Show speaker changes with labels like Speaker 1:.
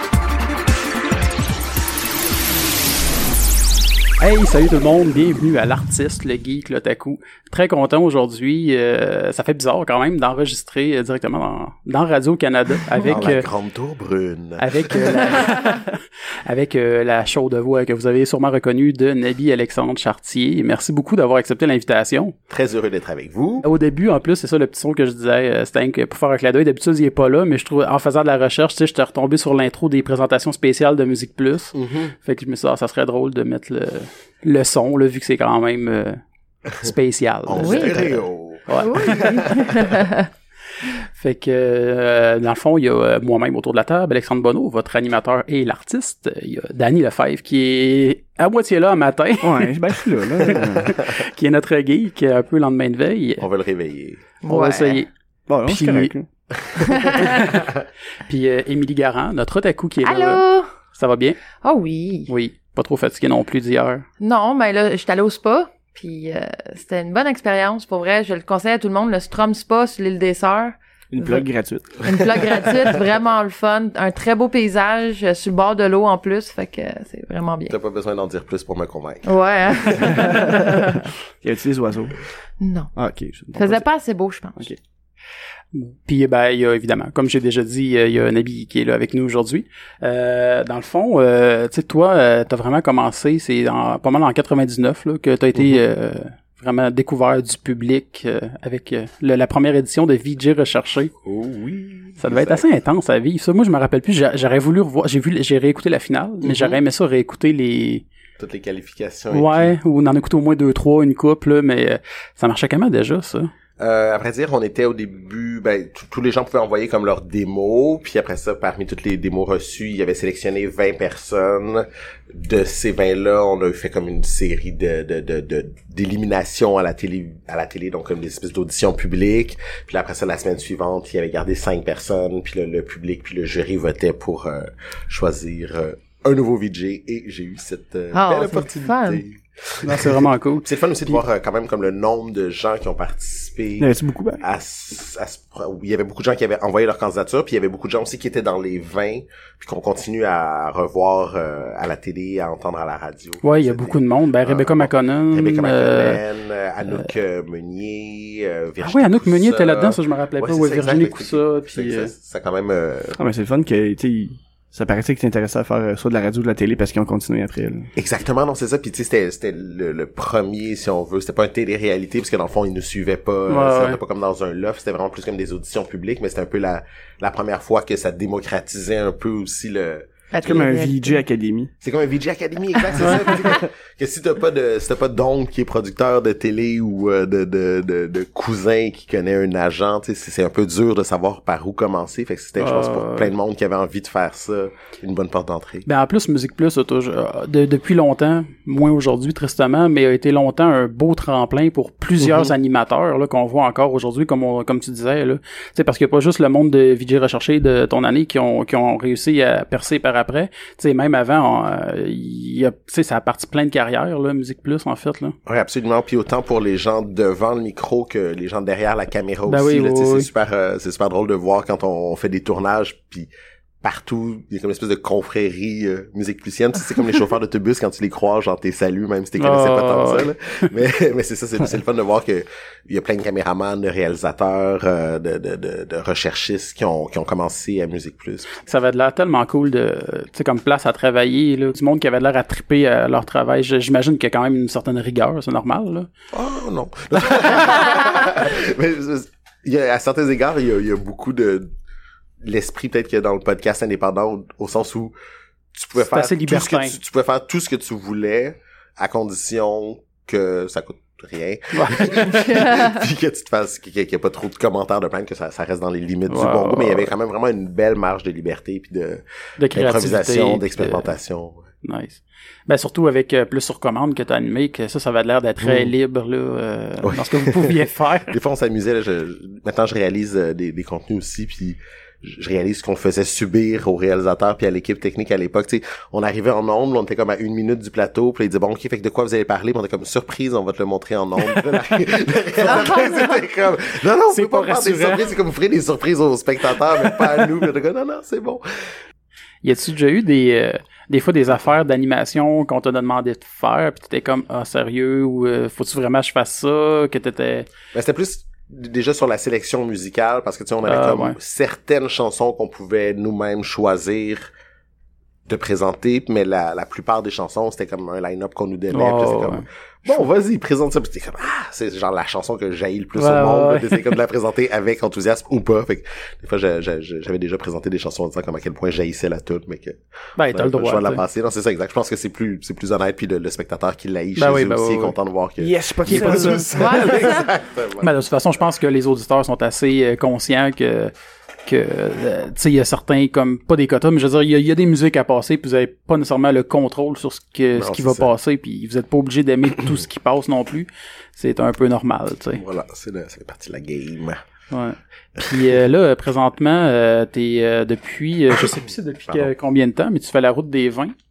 Speaker 1: Hey, salut tout le monde, bienvenue à l'artiste, le geek, l'otaku. Très content aujourd'hui, euh, ça fait bizarre quand même d'enregistrer euh, directement dans, dans Radio-Canada avec,
Speaker 2: Dans la
Speaker 1: euh,
Speaker 2: grande tour brune.
Speaker 1: avec, euh, la, avec euh, la chaude voix que vous avez sûrement reconnue de Nabi Alexandre Chartier. Merci beaucoup d'avoir accepté l'invitation.
Speaker 2: Très heureux d'être avec vous.
Speaker 1: Au début, en plus, c'est ça le petit son que je disais, euh, c'était que pour faire un clin d'œil, d'habitude, il est pas là, mais je trouve, en faisant de la recherche, tu sais, j'étais retombé sur l'intro des présentations spéciales de Musique Plus. Fait que je me suis dit, ah, ça serait drôle de mettre le, le son, là, vu que c'est quand même euh, spécial.
Speaker 2: En
Speaker 1: Là, c'est-
Speaker 2: stéréo.
Speaker 1: Ouais. Fait que, euh, dans le fond, il y a euh, moi-même autour de la table, Alexandre Bonneau, votre animateur et l'artiste. Il y a Danny Lefebvre, qui est à moitié là un matin,
Speaker 3: Ouais, ben, je suis là, là.
Speaker 1: qui est notre geek, euh, un peu lendemain de veille.
Speaker 2: On va le réveiller.
Speaker 1: On va essayer.
Speaker 3: Bon, non,
Speaker 1: Puis-
Speaker 3: c'est correct, là.
Speaker 1: Puis euh, Émilie Garand, notre otaku qui est là, là.
Speaker 4: Allô?
Speaker 1: Ça va bien?
Speaker 4: Ah oui.
Speaker 1: Oui. Pas trop fatigué non plus d'hier.
Speaker 4: Non, mais là, j'étais allée au spa, puis euh, c'était une bonne expérience, pour vrai. Je le conseille à tout le monde, le Strom Spa sur l'île des Sœurs.
Speaker 3: Une plug gratuite.
Speaker 4: Une plug gratuite, vraiment le fun. Un très beau paysage euh, sur le bord de l'eau en plus, fait que euh, c'est vraiment bien.
Speaker 2: T'as pas besoin d'en dire plus pour me convaincre.
Speaker 4: Ouais. hein?
Speaker 3: Y a-t-il des oiseaux?
Speaker 4: non.
Speaker 3: Ah, ok. je-
Speaker 4: Faisait pas assez beau, je pense.
Speaker 3: Ok.
Speaker 1: Puis ben il y a évidemment, comme j'ai déjà dit, euh, il y a Nabi qui est là avec nous aujourd'hui. Euh, dans le fond, euh, tu sais toi, euh, t'as vraiment commencé, c'est en- pas mal en 99 là, que t'as été
Speaker 2: Mhm.
Speaker 1: euh, vraiment découvert du public euh, avec euh, le- la première édition de VJ recherché.
Speaker 2: Oh oui.
Speaker 1: Ça devait être assez intense à vivre. Ça, moi je me rappelle plus. j'a- J'aurais voulu revoir, j'ai vu, j'ai réécouté la finale, mais
Speaker 2: Mhm.
Speaker 1: j'aurais aimé ça réécouter les
Speaker 2: Toutes les qualifications. et
Speaker 1: Ouais, ou on en écoute au moins deux, trois, une coupe, là, mais euh, ça marchait comment déjà, ça?
Speaker 2: Euh, à vrai dire, on était au début, ben, t- tous les gens pouvaient envoyer comme leur démo, puis après ça, parmi toutes les démos reçues, il y avait sélectionné 20 personnes. De ces 20-là, on a fait comme une série de, de, de, de- d'éliminations à la télé, à la télé, donc comme des espèces d'auditions publiques. Puis là, après ça, la semaine suivante, il y avait gardé 5 personnes, puis le, le public, puis le jury votait pour euh, choisir euh, un nouveau VJ, et j'ai eu cette euh,
Speaker 4: Ah,
Speaker 2: belle
Speaker 4: c'est le fun.
Speaker 2: opportunité.
Speaker 1: Non, c'est vraiment cool.
Speaker 2: Puis C'est le fun aussi de voir euh, quand même comme le nombre de gens qui ont participé
Speaker 3: Y en avait-tu beaucoup, ben?
Speaker 2: à, ce- à ce pro- où il y avait beaucoup de gens qui avaient envoyé leur candidature, puis il y avait beaucoup de gens aussi qui étaient dans les 20, puis qu'on continue à revoir euh, à la télé, à entendre à la radio.
Speaker 1: Ouais, il y a beaucoup de monde. Ben, Rebecca McConnell.
Speaker 2: Ah, Rebecca
Speaker 1: euh,
Speaker 2: McConnell, euh, Anouk euh, Meunier, euh,
Speaker 1: Ah
Speaker 2: Virginie
Speaker 1: oui, Anouk Meunier
Speaker 2: Coussa.
Speaker 1: était là-dedans, ça, je me rappelais pas.
Speaker 2: c'est
Speaker 1: Ouais,
Speaker 2: ça, exact,
Speaker 1: Virginie
Speaker 2: fait que c'est-
Speaker 1: Coussa,
Speaker 2: c'est-
Speaker 1: puis...
Speaker 2: c'est-
Speaker 1: euh,
Speaker 2: C'est quand même... euh,
Speaker 3: Ah, mais c'est le fun que, tu sais, ça paraissait que t'intéressais à faire euh, soit de la radio ou de la télé parce qu'ils ont continué après, là.
Speaker 2: Exactement, non, c'est ça. Puis tu sais, c'était, c'était le, le premier, si on veut. C'était pas une télé-réalité, parce que dans le fond, ils nous suivaient pas. euh,
Speaker 1: Ouais,
Speaker 2: c'était
Speaker 1: ouais.
Speaker 2: pas comme dans un loft. C'était vraiment plus comme des auditions publiques, mais c'était un peu la, la première fois que ça démocratisait un peu aussi le...
Speaker 4: La
Speaker 3: C'est comme un
Speaker 4: télé-réalité.
Speaker 3: VJ Academy.
Speaker 2: C'est comme un VJ Academy, exact, c'est ça. Tu sais, que- que si t'as pas de, si t'as pas d'oncle qui est producteur de télé ou euh, de, de, de, de cousin qui connaît un agent, tu sais, c'est c'est un peu dur de savoir par où commencer. Fait que c'était, je pense,
Speaker 1: Ouais.
Speaker 2: pour plein de monde qui avait envie de faire ça, une bonne porte d'entrée.
Speaker 1: Ben, en plus, Musique Plus a toujours, euh, de- depuis longtemps, moins aujourd'hui, tristement, mais a été longtemps un beau tremplin pour plusieurs
Speaker 2: Mhm.
Speaker 1: animateurs, là, qu'on voit encore aujourd'hui, comme on- comme tu disais, là. Tu sais, parce qu'il n'y a pas juste le monde de VJ recherché de ton année qui ont, qui ont réussi à percer par après. Tu sais, même avant, on, euh, il y a, tu sais, ça a parti plein de carrières, là, Musique Plus, en fait, là.
Speaker 2: Oui, absolument. Puis autant pour les gens devant le micro que les gens derrière la caméra
Speaker 1: Ben
Speaker 2: aussi.
Speaker 1: oui,
Speaker 2: là,
Speaker 1: oui,
Speaker 2: tu sais,
Speaker 1: oui.
Speaker 2: C'est super, euh, c'est super drôle de voir quand on, on fait des tournages, puis partout, il y a comme une espèce de confrérie euh, musique plusienne. Tu sais, c'est comme les chauffeurs d'autobus quand tu les croises, genre t'es saluts, même si tu connaissais pas tant que ça. là.
Speaker 1: Ah,
Speaker 2: Mais, mais c'est ça, c'est c'est le fun de voir que il y a plein de caméramans, de réalisateurs, euh, de, de, de, de recherchistes qui ont, qui ont commencé à Musique Plus.
Speaker 1: Ça avait de l'air tellement cool de, tu sais, comme place à travailler, là. Du monde qui avait de l'air à triper à leur travail. Je- J'imagine qu'il y a quand même une certaine rigueur, c'est normal, là.
Speaker 2: Oh non. Mais, euh, il y a- à certains égards, il y a, il y a beaucoup de l'esprit peut-être qu'il y a dans le podcast indépendant au, au sens où tu pouvais
Speaker 1: C'est
Speaker 2: faire
Speaker 1: assez
Speaker 2: tout ce que
Speaker 1: libertin.
Speaker 2: tu, tu pouvais faire tout ce que tu voulais à condition que ça coûte rien puis que tu te fasses qu'il n'y ait pas trop de commentaires de plainte que ça, ça reste dans les limites du
Speaker 1: Ouais,
Speaker 2: bon goût mais il y avait
Speaker 1: ouais.
Speaker 2: quand même vraiment une belle marge de liberté puis de
Speaker 1: De créativité.
Speaker 2: d'improvisation
Speaker 1: puis de-
Speaker 2: d'expérimentation
Speaker 1: Nice. Ben surtout avec euh, plus sur commande que t'as animé, que ça, ça avait l'air d'être très libre là, euh,
Speaker 2: Ouais.
Speaker 1: dans ce que vous pouviez faire.
Speaker 2: Des fois, on s'amusait. là, je- je- Maintenant, je réalise euh, des, des contenus aussi, puis je je réalise ce qu'on faisait subir aux réalisateurs puis à l'équipe technique à l'époque. Tu sais, on arrivait en nombre, on était comme à une minute du plateau, puis ils disaient bon, ok, fait que de quoi vous allez parler Puis On était comme surprise, on va te le montrer en nombre. C'était comme non, non,
Speaker 1: C'est
Speaker 2: c'est pas, faire
Speaker 1: pas
Speaker 2: des
Speaker 1: rassurant.
Speaker 2: surprises. C'est comme vous ferez des surprises aux spectateurs, mais pas à nous. Puis on était comme, non, non, c'est bon.
Speaker 1: Y a-tu déjà eu des, euh, des fois des affaires d'animation qu'on t'a demandé de faire, puis t'étais comme ah sérieux ou euh, faut-tu vraiment que je fasse ça, que t'étais
Speaker 2: Ben, c'était plus d- déjà sur la sélection musicale parce que tu sais on avait
Speaker 1: Ah,
Speaker 2: comme
Speaker 1: ouais.
Speaker 2: certaines chansons qu'on pouvait nous-mêmes choisir de présenter mais la, la plupart des chansons c'était comme un line-up qu'on nous donnait
Speaker 1: Oh,
Speaker 2: puis c'était comme,
Speaker 1: ouais.
Speaker 2: bon vas-y présente ça Puis c'était comme ah c'est genre la chanson que jaillit le plus
Speaker 1: Ouais,
Speaker 2: au monde
Speaker 1: ouais,
Speaker 2: là.
Speaker 1: ouais.
Speaker 2: T'essayes comme de la présenter avec enthousiasme ou pas fait que, des fois je- je- je- j'avais déjà présenté des chansons en disant comme à quel point jaillissait la toute mais que
Speaker 1: ben t'as le
Speaker 2: je
Speaker 1: droit.
Speaker 2: vais la
Speaker 1: t'sais.
Speaker 2: passer non c'est ça exact je pense que c'est plus c'est plus honnête puis le, le spectateur qui l'aïe
Speaker 1: Ben
Speaker 2: chez
Speaker 1: oui,
Speaker 2: eux
Speaker 1: ben
Speaker 2: aussi
Speaker 1: oui,
Speaker 2: est
Speaker 1: oui.
Speaker 2: content de voir que
Speaker 3: Yes, pas
Speaker 2: il est pas
Speaker 3: seul.
Speaker 2: tout seul. Exactement.
Speaker 1: Ben, de toute façon, je pense que les auditeurs sont assez euh, conscients que que euh, tu sais il y a certains comme pas des quotas mais je veux dire il y a- il y, a des musiques à passer puis vous avez pas nécessairement le contrôle sur ce que ce
Speaker 2: Non,
Speaker 1: qui
Speaker 2: c'est
Speaker 1: va
Speaker 2: ça.
Speaker 1: passer puis vous êtes pas obligé d'aimer tout ce qui passe non plus c'est un peu normal tu sais
Speaker 2: Voilà, c'est la, c'est la partie de la game.
Speaker 1: Ouais. Puis euh, là, présentement, euh, t'es euh, depuis, euh, je sais plus c'est depuis que-
Speaker 2: Pardon.
Speaker 1: combien de temps, mais tu fais la route des vins.